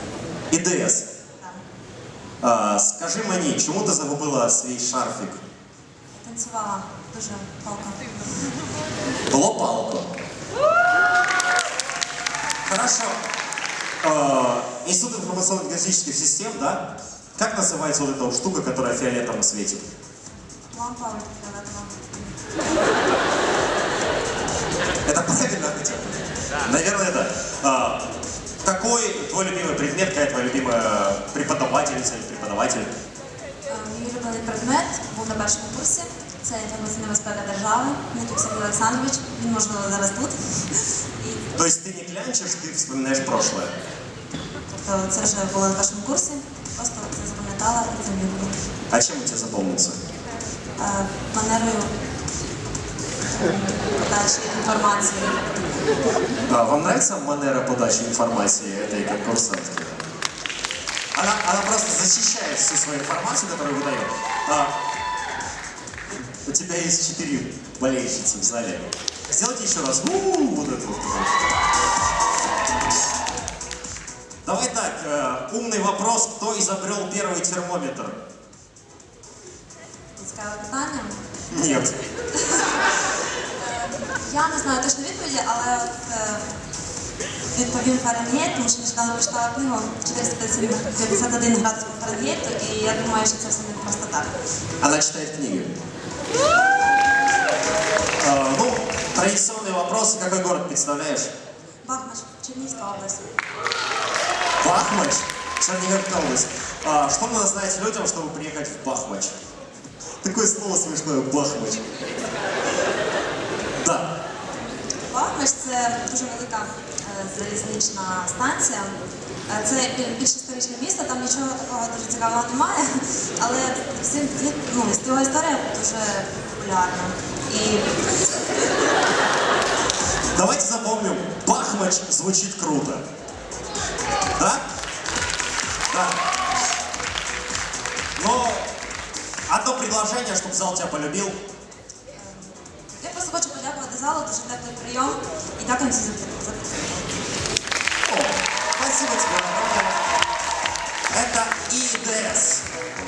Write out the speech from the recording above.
ИДС. А, скажи мне, чему ты забыла свій шарфик? Танцевала дуже палко. Було палко. Хорошо. А, Институт информационно-технических систем, да? Как называется вот эта штука, которая фиолетово светит? Лампа. Это правильно? Наверное, да. А, какой твой любимый предмет, какая твоя любимая преподавательница или преподаватель? Э, мой любимый предмет был на першому курсе. Це інформаційна безпека держави. Мені тут Сергій Олександрович, він можливо зараз тут. І... Тобто ти не клянчиш, ты вспоминаешь прошлое? Это це было на першому курсе. просто це запам'ятала и це. А чим у тебе запомниться? Манерою информации. Да, вам нравится манера подачи информации этой а конкурсантки? Она, она просто защищает всю свою информацию, которую выдает. А, у тебя есть четыре болельщицы в зале. Сделайте еще раз. У -у -у, вот это вот. Давай так, э, умный вопрос, кто изобрел первый термометр? Искала питание? Нет. Я не знаю точно відповіді, але от е, відповім Фаренгейт, тому що нещодавно прочитала книгу 451 градус по Фаренгейту, і я думаю, що це все не просто так. Она читает книги. Э, ну, традиционный вопрос, Какой город представляешь? Бахмач, Черниговская область. Бахмач? Черниговская область. А, что надо знать людям, чтобы приехать в Бахмач? Такое слово смешное, Бахмач. Бахмач це дуже велика е, залізнична станція. Е, Це більш історичне місто, там нічого такого дуже цікавого немає, але всім ну, його історія дуже популярна. І Давайте запомним, Бахмач звучит круто. Да? Да. Но одно предложение, чтобы зал тебя полюбил. показала, дуже теплий прийом. І дякую всім за підтримку. Спасибо тебе, Это ИДС.